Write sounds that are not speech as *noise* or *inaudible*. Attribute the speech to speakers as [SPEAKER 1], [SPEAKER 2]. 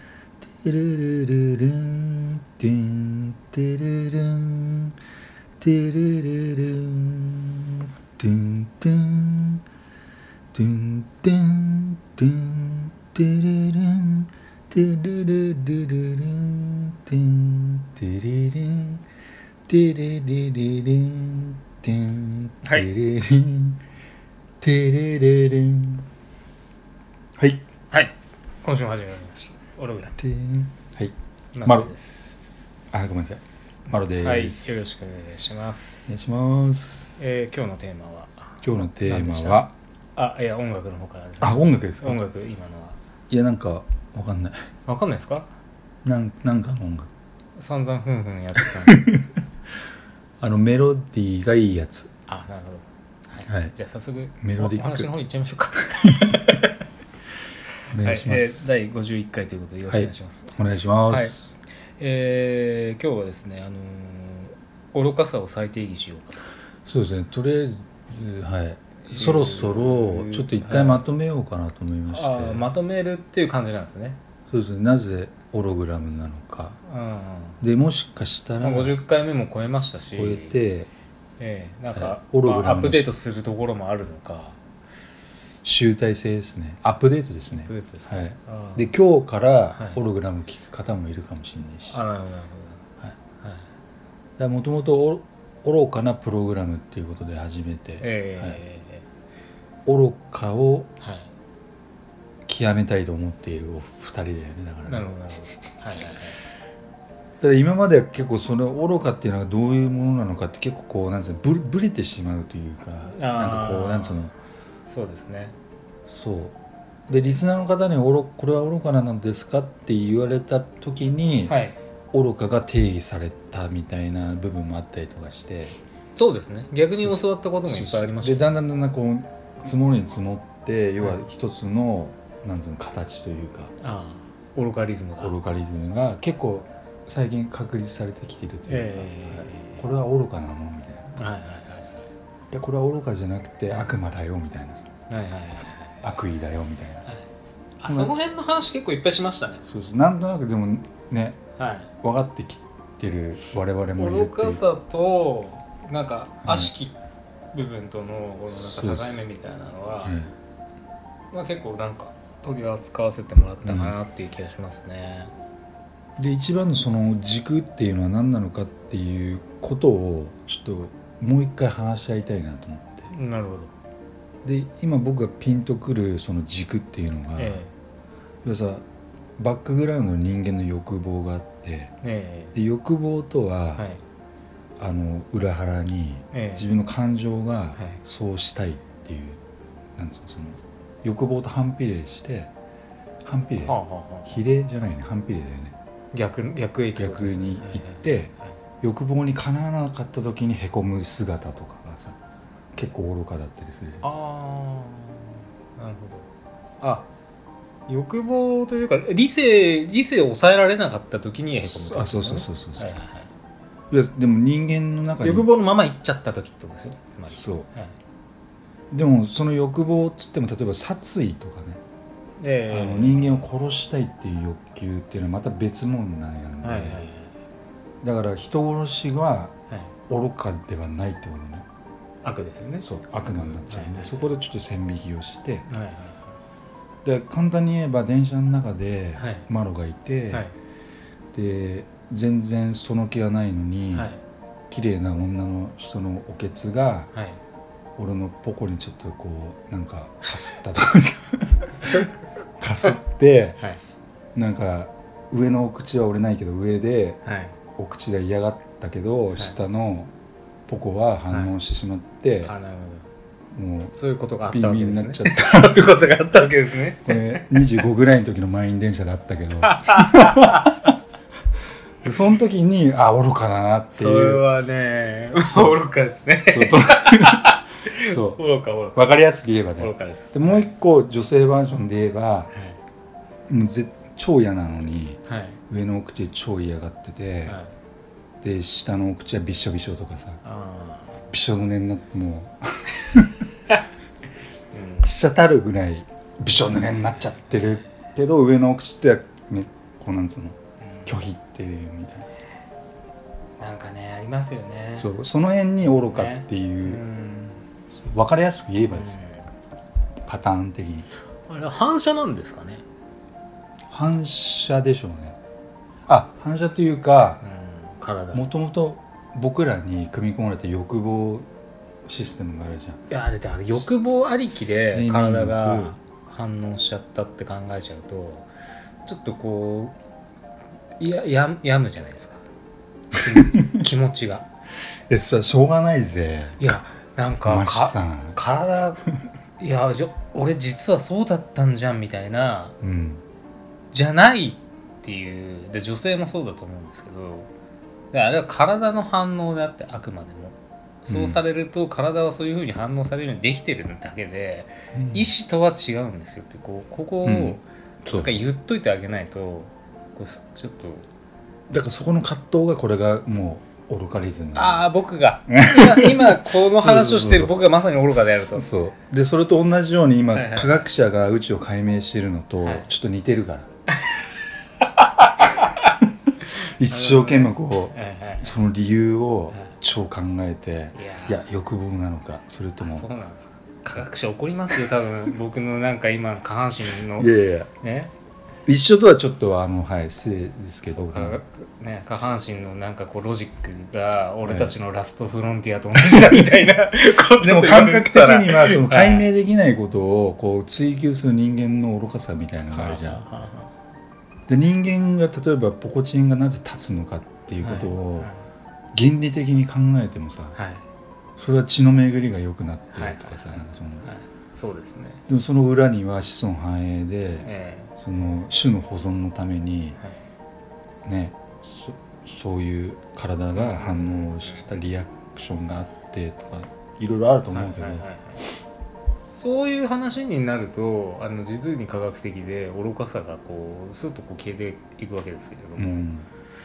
[SPEAKER 1] てれれれれんてんてれれんてれれれんてんてんてんてんてんてれれんてれれれれれんてんてれれんてれれれれんてんて
[SPEAKER 2] はい
[SPEAKER 1] れれんてれれれんはい
[SPEAKER 2] はい今週も始まりましたオログラム
[SPEAKER 1] てんはい
[SPEAKER 2] 今
[SPEAKER 1] マロ
[SPEAKER 2] 田です
[SPEAKER 1] あごめんなさいマロで
[SPEAKER 2] はいよろ
[SPEAKER 1] す
[SPEAKER 2] しくお願いしま
[SPEAKER 1] お
[SPEAKER 2] す
[SPEAKER 1] 願いします
[SPEAKER 2] えー、今日のテーマは
[SPEAKER 1] 今日のテ
[SPEAKER 2] 何でし
[SPEAKER 1] ーマは
[SPEAKER 2] たあいや音楽の方から
[SPEAKER 1] あ音楽ですか
[SPEAKER 2] 音楽今のはい
[SPEAKER 1] やなんかわかんない
[SPEAKER 2] わかんないですか
[SPEAKER 1] なんなんかの音楽
[SPEAKER 2] 散々ふんふんやってた
[SPEAKER 1] *laughs*
[SPEAKER 2] のに
[SPEAKER 1] あのメロディーがいいやつ
[SPEAKER 2] あなるほど
[SPEAKER 1] はい
[SPEAKER 2] じゃあ早速
[SPEAKER 1] メロディック
[SPEAKER 2] おお話の方に行っちゃいましょうか
[SPEAKER 1] お願いしま
[SPEAKER 2] はいえー
[SPEAKER 1] す、
[SPEAKER 2] 第51回ということでよろしくお願いします、
[SPEAKER 1] お願いします、
[SPEAKER 2] えー今日はですね、あのー愚かさを再定義しようか
[SPEAKER 1] そうですねとりあえずはいそろそろちょっと一回まとめようかなと思いまして、
[SPEAKER 2] とあーまとめるっていう感じなんですね、
[SPEAKER 1] そうですねなぜオログラムなのか
[SPEAKER 2] うん
[SPEAKER 1] でもしかした
[SPEAKER 2] ま
[SPEAKER 1] ら
[SPEAKER 2] あ、
[SPEAKER 1] 超
[SPEAKER 2] 50回目も超えましたし
[SPEAKER 1] えて
[SPEAKER 2] ええなんか、
[SPEAKER 1] はいオログラムです
[SPEAKER 2] まあアップデートするところもあるのか
[SPEAKER 1] 集大成ですねアップデートです
[SPEAKER 2] ア
[SPEAKER 1] ね
[SPEAKER 2] ップデートです
[SPEAKER 1] はい
[SPEAKER 2] ね、あー
[SPEAKER 1] で今日か
[SPEAKER 2] は
[SPEAKER 1] ら
[SPEAKER 2] い
[SPEAKER 1] オログラム聞く方もいるかもしれないし、
[SPEAKER 2] あなるほどなる
[SPEAKER 1] はい
[SPEAKER 2] ほど、はい
[SPEAKER 1] だもともと愚かなプログラムっていうことで始めて
[SPEAKER 2] ええ
[SPEAKER 1] 愚かを
[SPEAKER 2] はい
[SPEAKER 1] 極めたいと思っているお二人だよねだから
[SPEAKER 2] なる
[SPEAKER 1] ね
[SPEAKER 2] ほどなるほどはいはいはい
[SPEAKER 1] ただ今までは結構その愚かっていうのがどういうものなのかって結構こうなんつうのぶぶれてしまうというかなんかこうなんつうの
[SPEAKER 2] そうですね
[SPEAKER 1] そうでリスナーの方に愚「これは愚かなのですか?」って言われた時に、
[SPEAKER 2] はい
[SPEAKER 1] 愚かが定義されたみたいな部分もあったりとかして
[SPEAKER 2] そうですね逆に教わったこともいっぱいありました
[SPEAKER 1] でだんだんだんだんこう積もるに積もって要は一つの、なんつうの形というか
[SPEAKER 2] ああ愚かリズムが
[SPEAKER 1] 愚かリズムが結構最近確立されてきてるというか、
[SPEAKER 2] ええ
[SPEAKER 1] これは愚かなのみたいな。
[SPEAKER 2] はいはい
[SPEAKER 1] いやこれは愚かじゃなくて悪魔だよみたいなさ
[SPEAKER 2] はいはいはいはい
[SPEAKER 1] 悪意だよみたいな
[SPEAKER 2] あその辺の話結構いっぱいしましたね
[SPEAKER 1] そうそうなんとなくでもね
[SPEAKER 2] はい
[SPEAKER 1] 分かってきてる我々もいる
[SPEAKER 2] 愚
[SPEAKER 1] ってい
[SPEAKER 2] か
[SPEAKER 1] う
[SPEAKER 2] さとなんか
[SPEAKER 1] うん
[SPEAKER 2] 悪しき部分とのこのなんか境目みたいなのは、
[SPEAKER 1] はい
[SPEAKER 2] まあ、結構なんか取り扱わせてもらったかなっていう気がしますね、
[SPEAKER 1] で一番のその軸っていうのは何なのかっていうことをちょっともう一回話し合いたいなと思って
[SPEAKER 2] なるほど、
[SPEAKER 1] で今僕がピンとくるその軸っていうのが、
[SPEAKER 2] え
[SPEAKER 1] 要はさバックグラウンドの人間の欲望があって
[SPEAKER 2] ええ
[SPEAKER 1] で欲望と
[SPEAKER 2] え
[SPEAKER 1] は、
[SPEAKER 2] はい
[SPEAKER 1] あの裏腹に
[SPEAKER 2] ええ
[SPEAKER 1] 自分の感情が
[SPEAKER 2] はい
[SPEAKER 1] そうしたいっていう、なんつうのその欲望と反比例して反比例
[SPEAKER 2] はあ、はあはあ
[SPEAKER 1] 比例じゃないね反比例だよね
[SPEAKER 2] 逆逆影響
[SPEAKER 1] 逆に行って、
[SPEAKER 2] はい
[SPEAKER 1] 欲望にかなわなかった時にへこむ姿とかがさ結構愚かだったりする
[SPEAKER 2] ああなるほどあ欲望というか理性理性を抑えられなかった時にへこむってこと
[SPEAKER 1] あ
[SPEAKER 2] です
[SPEAKER 1] そ
[SPEAKER 2] よ
[SPEAKER 1] う
[SPEAKER 2] ね
[SPEAKER 1] そうそうそうそう、
[SPEAKER 2] は
[SPEAKER 1] い
[SPEAKER 2] いはい
[SPEAKER 1] やでも人間の中
[SPEAKER 2] はい、
[SPEAKER 1] に
[SPEAKER 2] 欲望のまま行っちゃった時ってことですよねつまり
[SPEAKER 1] そう
[SPEAKER 2] はい
[SPEAKER 1] でもその欲望っつっても例えば殺意とかね、あ
[SPEAKER 2] え
[SPEAKER 1] の
[SPEAKER 2] え
[SPEAKER 1] 人間を殺したいっていう欲求っていうのはまた別問題なので、
[SPEAKER 2] はいはいはい
[SPEAKER 1] だから人殺しは
[SPEAKER 2] はい
[SPEAKER 1] 愚かではないってことね
[SPEAKER 2] 悪ですよね
[SPEAKER 1] そう悪魔になっちゃうんで、
[SPEAKER 2] はい
[SPEAKER 1] そこでちょっと線引きをして
[SPEAKER 2] はいはい
[SPEAKER 1] で簡単に言えば電車の中で
[SPEAKER 2] はい
[SPEAKER 1] マロがいて、
[SPEAKER 2] はい
[SPEAKER 1] で全然その気はないのに、
[SPEAKER 2] はい
[SPEAKER 1] 綺麗な女の人のおけつが
[SPEAKER 2] はい
[SPEAKER 1] 俺のポコにちょっとこうなんかかすったとかさ *laughs* かすって
[SPEAKER 2] はい
[SPEAKER 1] なんか上のお口は折れないけど上で
[SPEAKER 2] はい
[SPEAKER 1] お口で嫌がったけど、
[SPEAKER 2] はい
[SPEAKER 1] 下のポコは反応してしまって、
[SPEAKER 2] あなるほ
[SPEAKER 1] もう
[SPEAKER 2] どそういうことがあっ
[SPEAKER 1] ビ
[SPEAKER 2] た
[SPEAKER 1] ン
[SPEAKER 2] わ
[SPEAKER 1] ビ
[SPEAKER 2] け
[SPEAKER 1] ン
[SPEAKER 2] で
[SPEAKER 1] にな
[SPEAKER 2] す
[SPEAKER 1] っ
[SPEAKER 2] ね
[SPEAKER 1] ちゃって、
[SPEAKER 2] そういうことがあったわけで
[SPEAKER 1] *laughs*
[SPEAKER 2] すね
[SPEAKER 1] これ25ぐらいの時の満員電車だった
[SPEAKER 2] *laughs*
[SPEAKER 1] けどでその時にあ愚かだなって
[SPEAKER 2] それ
[SPEAKER 1] いう
[SPEAKER 2] はね
[SPEAKER 1] そう
[SPEAKER 2] 愚かですね
[SPEAKER 1] そうと *laughs* そう
[SPEAKER 2] 愚か愚か
[SPEAKER 1] 分かりやすく言えばね
[SPEAKER 2] 愚かです
[SPEAKER 1] でもう一個女性バージョンで言えば
[SPEAKER 2] はい
[SPEAKER 1] もうぜ超嫌なのに
[SPEAKER 2] はい
[SPEAKER 1] 上のお口超嫌がってて、
[SPEAKER 2] はい
[SPEAKER 1] で下のお口はびっしょびしょとかさ
[SPEAKER 2] あ
[SPEAKER 1] びびしょ濡れになっても
[SPEAKER 2] うん
[SPEAKER 1] う滴るぐらいびしょ濡れになっちゃってるけど上のお口ってねこうなんつうの拒否ってるみたい
[SPEAKER 2] なんかねありますよね
[SPEAKER 1] なそうその辺に愚かって
[SPEAKER 2] う
[SPEAKER 1] いう、
[SPEAKER 2] ん
[SPEAKER 1] 分かりやすく言えばですよパターン的に
[SPEAKER 2] あれ反射なんですかね、
[SPEAKER 1] 反射でしょうねあ反射というか
[SPEAKER 2] うん、体
[SPEAKER 1] もともと僕らに組み込まれた欲望システムがあるじゃん
[SPEAKER 2] いやあれだ欲望ありきで
[SPEAKER 1] 睡眠欲
[SPEAKER 2] 体が反応しちゃったって考えちゃうとちょっとこういやややむじゃないですか気気持ちが *laughs*
[SPEAKER 1] えそれはしょうがないぜ
[SPEAKER 2] いやなんか
[SPEAKER 1] マシ
[SPEAKER 2] か
[SPEAKER 1] さん
[SPEAKER 2] 体いやじゃ俺実はそうだったんじゃんみたいな
[SPEAKER 1] うん
[SPEAKER 2] じゃないっていうで女性もそうだと思うんですけどであれは体の反応であってあくまでもそうされると体はそういうふうに反応されるようにできてるだけで、意思とは違うんですよってこうここを
[SPEAKER 1] うん
[SPEAKER 2] なんか言っといてあげないと、こうすちょっと
[SPEAKER 1] だからそこの葛藤がこれがもう愚かリズム
[SPEAKER 2] ああ僕 *laughs* が今今この話を *laughs* してる僕がまさに愚かであると。
[SPEAKER 1] そうでそれと同じように今、
[SPEAKER 2] はいはい
[SPEAKER 1] 科学者が宇宙を解明しているのと、
[SPEAKER 2] はい
[SPEAKER 1] ちょっと似てるから
[SPEAKER 2] *laughs*
[SPEAKER 1] 一生懸命こ
[SPEAKER 2] はいはいう
[SPEAKER 1] その理由
[SPEAKER 2] は
[SPEAKER 1] を
[SPEAKER 2] い
[SPEAKER 1] 超考えて
[SPEAKER 2] いやー
[SPEAKER 1] いや欲望なのかそれと
[SPEAKER 2] あ
[SPEAKER 1] も
[SPEAKER 2] そうなんですか科学者怒りますよ多 *laughs* 分僕のなんか今の下半身の
[SPEAKER 1] いやいやいや
[SPEAKER 2] ね
[SPEAKER 1] 一緒とはちょっとあのはい失礼ですけど
[SPEAKER 2] そう
[SPEAKER 1] 僕の
[SPEAKER 2] かね下半身のなんかこうロジックが俺たちのラストフロンティアと同じだみたい *laughs* なこと
[SPEAKER 1] でも
[SPEAKER 2] 言わ
[SPEAKER 1] 感
[SPEAKER 2] れ
[SPEAKER 1] 覚
[SPEAKER 2] て
[SPEAKER 1] 的
[SPEAKER 2] たら
[SPEAKER 1] にはその
[SPEAKER 2] はい
[SPEAKER 1] 解明できないことをこう追求する人間の愚かさみたいなのがあるじゃん。
[SPEAKER 2] はは
[SPEAKER 1] で人間が例えばポコチンがなぜ立つのかっていうことを
[SPEAKER 2] は
[SPEAKER 1] 原理的に考えてもさ
[SPEAKER 2] いはい
[SPEAKER 1] それは血の巡りが良くなってとかさ
[SPEAKER 2] はい
[SPEAKER 1] なんかその
[SPEAKER 2] はいそうですね
[SPEAKER 1] でもその裏には子孫繁栄で
[SPEAKER 2] え
[SPEAKER 1] その種の保存のために
[SPEAKER 2] えはい
[SPEAKER 1] ねそそういう体が反応したリアクションがあってとかいろいろあると思うけど
[SPEAKER 2] はいはいはいはいそういう話になるとあの実に科学的で愚かさがこうスッとこう消えていくわけですけれど
[SPEAKER 1] う
[SPEAKER 2] も、
[SPEAKER 1] ん